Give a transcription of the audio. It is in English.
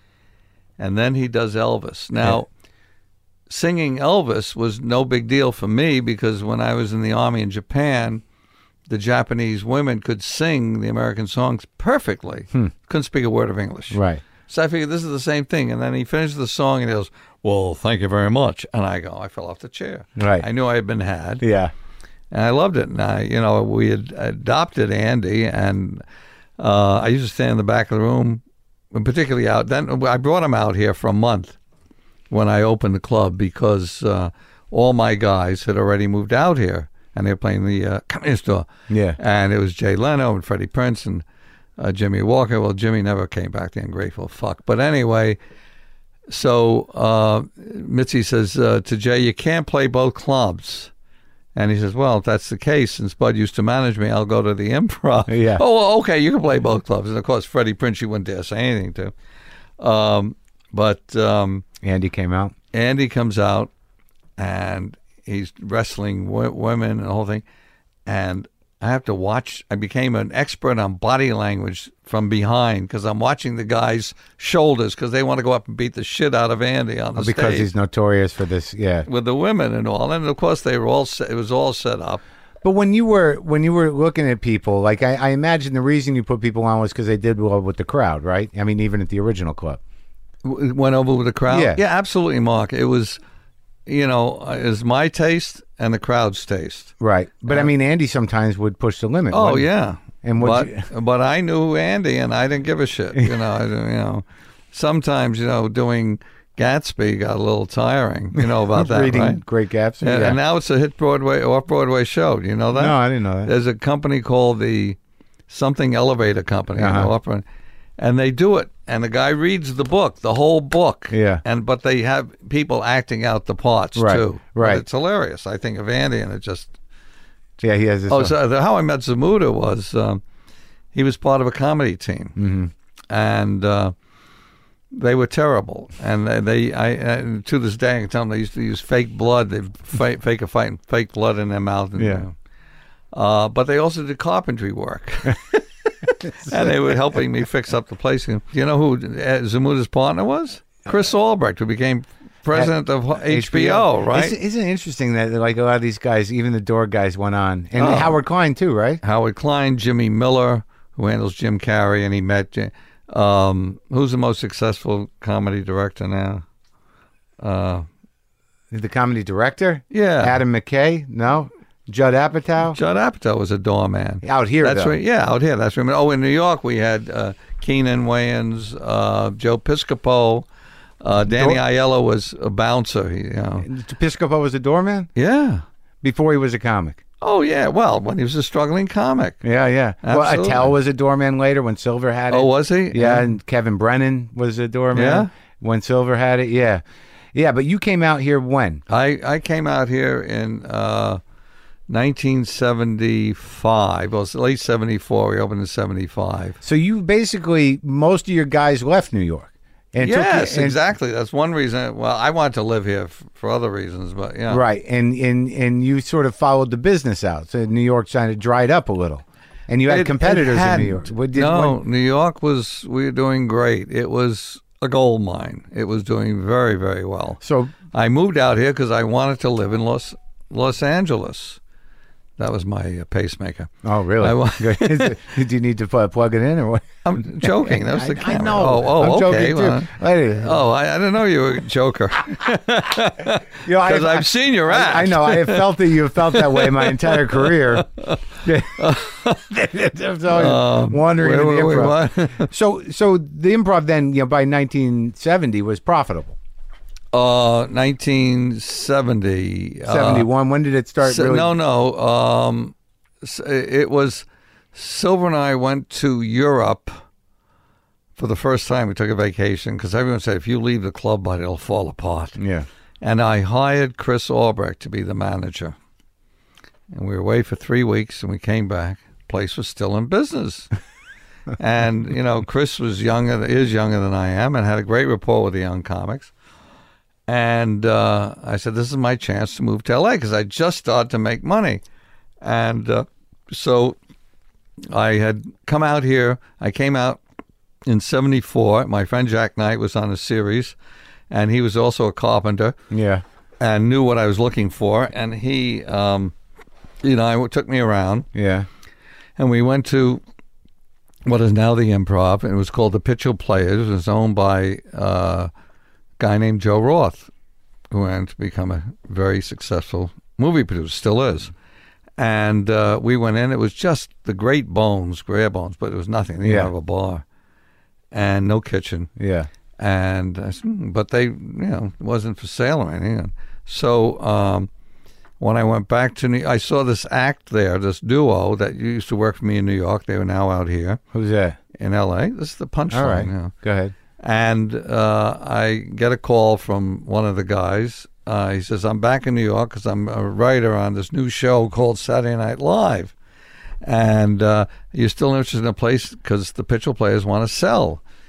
And then he does Elvis. Now, singing Elvis was no big deal for me because when I was in the army in Japan, the Japanese women could sing the American songs perfectly. Couldn't speak a word of English. Hmm. Right. So I figured this is the same thing. And then he finishes the song and he goes, Well, thank you very much. And I go, I fell off the chair. Right. I knew I had been had. Yeah. And I loved it. And I, you know, we had adopted Andy and uh, I used to stand in the back of the room, and particularly out. Then I brought him out here for a month when I opened the club because uh, all my guys had already moved out here and they were playing the uh, Comedy Store. Yeah. And it was Jay Leno and Freddie Prince and uh, Jimmy Walker. Well, Jimmy never came back, the ungrateful fuck. But anyway, so uh, Mitzi says uh, to Jay, you can't play both clubs. And he says, well, if that's the case, since Bud used to manage me, I'll go to the improv. Yeah. Oh, well, okay, you can play both clubs. And of course, Freddie Prince, you wouldn't dare say anything to. Um, but. Um, Andy came out. Andy comes out and he's wrestling w- women and the whole thing. And I have to watch. I became an expert on body language from behind because I'm watching the guy's shoulders because they want to go up and beat the shit out of Andy on the Because stage he's notorious for this. Yeah. with the women and all. And of course, they were all set, it was all set up. But when you were when you were looking at people, like I, I imagine the reason you put people on was because they did well with the crowd, right? I mean, even at the original club. W- It went over with the crowd. Yeah. absolutely, Mark. It was, you know, uh, it was my taste and the crowd's taste. Right. But I mean, Andy sometimes would push the limit. Oh wouldn't he? yeah, And but what'd but I knew Andy, and I didn't give a shit. You know, I, you know, sometimes you know doing Gatsby got a little tiring. You know about that, Reading right? Great Gaps. And, and now it's a hit Broadway off Broadway show. Do you know that? No, I didn't know that. There's a company called the Something Elevator Company in Uh-huh. Off-Broadway, and they do it. And the guy reads the book, the whole book. Yeah. And but they have people acting out the parts Right, too. But right. it's hilarious. I think of Andy, and it just yeah, he has this. Oh, one. so the, how I met Zamuda was um, he was part of a comedy team, mm-hmm. and uh, they were terrible. And they, they I, and to this day, I can tell them they used to use fake blood. They fake, fake a fight and fake blood in their mouth. And, Yeah. uh, but they also did carpentry work. and they were helping me fix up the place. You know who uh, Zamuda's partner was? Uh, Chris Albrecht, who became president of HBO, right? Isn't, isn't it interesting that like a lot of these guys, even the door guys, went on, and Oh. Howard Klein too, right? Howard Klein, Jimmy Miller, who handles Jim Carrey, and he met. Jim, um, who's the most successful comedy director now? Uh, The comedy director, Yeah. Adam McKay, no, Judd Apatow, Judd Apatow was a doorman. out here That's though. right. Yeah, out here. That's right. Oh, in New York, we had uh, Keenan Wayans, uh, Joe Piscopo, uh, Danny Door- Aiello was a bouncer. He, you know. Piscopo was a doorman Yeah. before he was a comic. Oh yeah. Well, when he was a struggling comic. Yeah, yeah. Absolutely. Well, Attell was a doorman later when Silver had it. Oh, was he? Yeah, and Kevin Brennan was a doorman Yeah? when Silver had it. Yeah, yeah. But you came out here when? I, I came out here in uh, 1975. Well, it's late 74. We opened in 75. So you basically most of your guys left New York. And took- yes, and- exactly. That's one reason. Well, I wanted to live here f- for other reasons, but yeah. Right, and and and you sort of followed the business out. So New York kind of dried up a little, and you had It- it competitors in New York. hadn't. What did- no, what- New York was, we were doing great. It was a gold mine. It was doing very, very well. so I moved out here because I wanted to live in Los, Los Angeles. That was my uh, pacemaker. oh really? I wa- Did you need to pl- plug it in or what? I'm joking. That was the I camera. know. Oh, oh, I'm okay. joking well, too. Wait a- Oh, I, I didn't know you were a joker. you know, I- Because I- I've seen your act. I, I know. I have felt that you have felt that way my entire career. I'm sorry, wandering Wait, in the Um, wait, wait, improv. what? so, so the improv then, you know, by 1970 was profitable. Uh, 1970. uh, 71. when did it start? so- really? No, no. Um, s- it was Silver and I went to Europe for the first time. We took a vacation because everyone said if you leave the club, but it'll fall apart. Yeah. And I hired Chris Albrecht to be the manager. And we were away for three weeks and we came back. Place was still in business. and, you know, Chris was younger, is younger than I am, and had a great rapport with the young comics. And uh, I said, this is my chance to move to LA because I just started to make money. And uh, so I had come out here. I came out in 74. My friend Jack Knight was on a series, and he was also a carpenter Yeah. and knew what I was looking for. And he, um, you know, I, took me around Yeah. and we went to what is now the Improv, and it was called the Pitchell Players. It was owned by uh, a guy named Joe Roth, who went on to become a very successful movie producer, still is. And uh, we went in. It was just the great bones, bare bones, but it was nothing. They didn't Yeah. have a bar, and no kitchen. Yeah. And I said, "Hmm," but they, you know, it wasn't for sale or anything. So um, when I went back to New, I saw this act there, this duo that used to work for me in New York. They were now out here Who's that? in L.A. This is the punchline. All right. you know. Go ahead. And uh, I get a call from one of the guys. Uh, he says, I'm back in New York because I'm a writer on this new show called Saturday Night Live. And uh, you're still interested in a place because the Pitchell players want to sell.